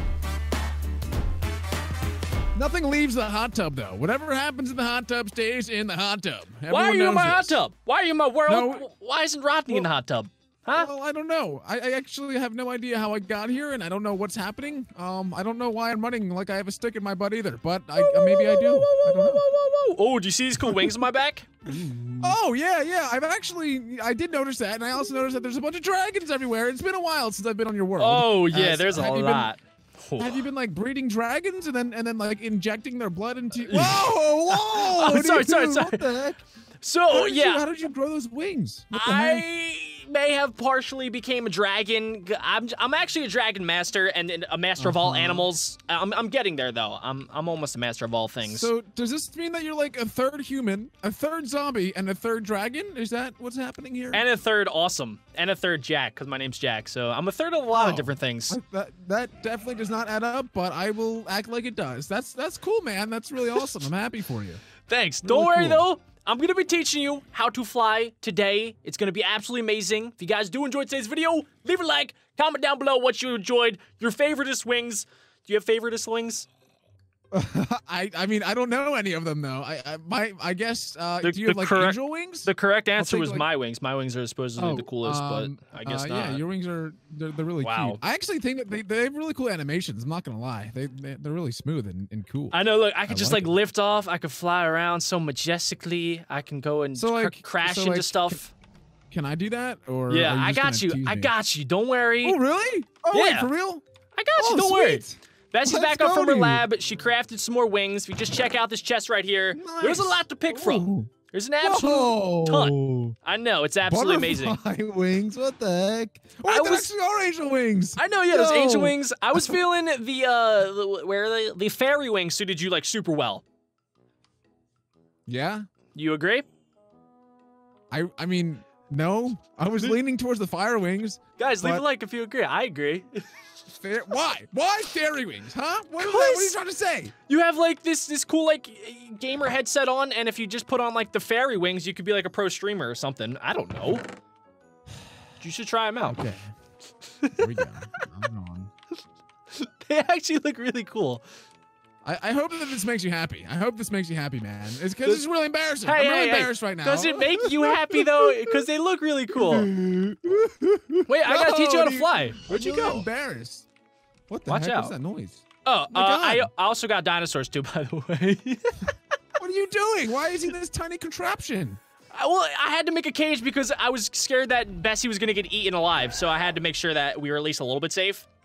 Nothing leaves the hot tub though. Whatever happens in the hot tub stays in the hot tub. why are you in my hot tub? Why are you in my world? No. Why isn't Rodney in the hot tub? Huh? Well, I don't know. I, I actually have no idea how I got here, and I don't know what's happening. Um, I don't know why I'm running like I have a stick in my butt either. But I uh, maybe I do. Whoa, I don't know. Oh, do you see these cool wings on my back? Oh yeah, yeah. I've actually I did notice that, and I also noticed that there's a bunch of dragons everywhere. It's been a while since I've been on your world. Oh yeah, Uh, there's a have you been- lot. Have you been like breeding dragons and then and then like injecting their blood into? Whoa, whoa! Oh, sorry, dude, sorry, What the heck? So How did you- yeah, how did you grow those wings? What the heck? I may have partially became a dragon. I'm, I'm actually a dragon master and and a master of all Uh-huh. animals. I'm, I'm getting there though. I'm I'm almost a master of all things. So does this mean that you're like a third human, a third zombie, and a third dragon? Is that what's happening here? and a third awesome, and a third Jack because my name's Jack. So I'm a third of a lot of Oh. different things. that that definitely does not add up, but I will act like it does. That's that's cool, man. That's really awesome. I'm happy for you. Thanks. Really Don't worry cool. though. I'm gonna be teaching you how to fly today. It's gonna be absolutely amazing. If you guys do enjoy today's video, leave a like, comment down below what you enjoyed, your favoriteest wings. Do you have favoriteest wings? I I mean I don't know any of them though. I, I my I guess uh, The- do you have like correct- angel wings? The correct answer was like- my wings. My wings are supposedly the coolest, um, but I guess uh, not. Yeah, your wings are they're, they're really Wow. cute. I actually think that they, they have really cool animations. I'm not gonna lie. They, they they're really smooth and, and cool. I know. Look, I could I just like like lift off. I could fly around so majestically. I can go and So, cr- like- crash so, into stuff. Can I do that? Or Yeah, I got you. I got you. Don't worry. Oh really? Oh wait, for real? I got you. Oh, Don't worry. Bessie's Let's back up from her lab. She crafted some more wings. If you just check out this chest right here, there's a lot to pick from. There's an absolute Whoa. ton. I know it's absolutely amazing. Butterfly wings. What the heck? Wait, I they was- are angel wings. I know, yeah, those angel wings. I was feeling the uh, the- where the the fairy wings suited you like super well. Yeah. You agree, I I mean no. I was leaning towards the fire wings. guys? Leave a like if you agree. I agree. Fair, why? Why fairy wings? Huh? What, is that, what are you trying to say? You have like this this cool like gamer headset on, and if you just put on like the fairy wings, you could be like a pro streamer or something. I don't know. You should try them out. Okay. Here we go. I'm on. They actually look really cool. I, I hope that this makes you happy. I hope this makes you happy, man. It's because Does- it's really embarrassing. Hey, I'm hey, really hey. embarrassed right now. Does it make you happy though? Because they look really cool. Wait, I gotta teach you how to fly. Where'd you I'm really go? Embarrassed. What the Watch heck out. is that noise? Oh, uh, I, I also got dinosaurs too, by the way. What are you doing? Why is he this tiny contraption? I- well, I had to make a cage because I was scared that Bessie was gonna get eaten alive, so I had to make sure that we were at least a little bit safe.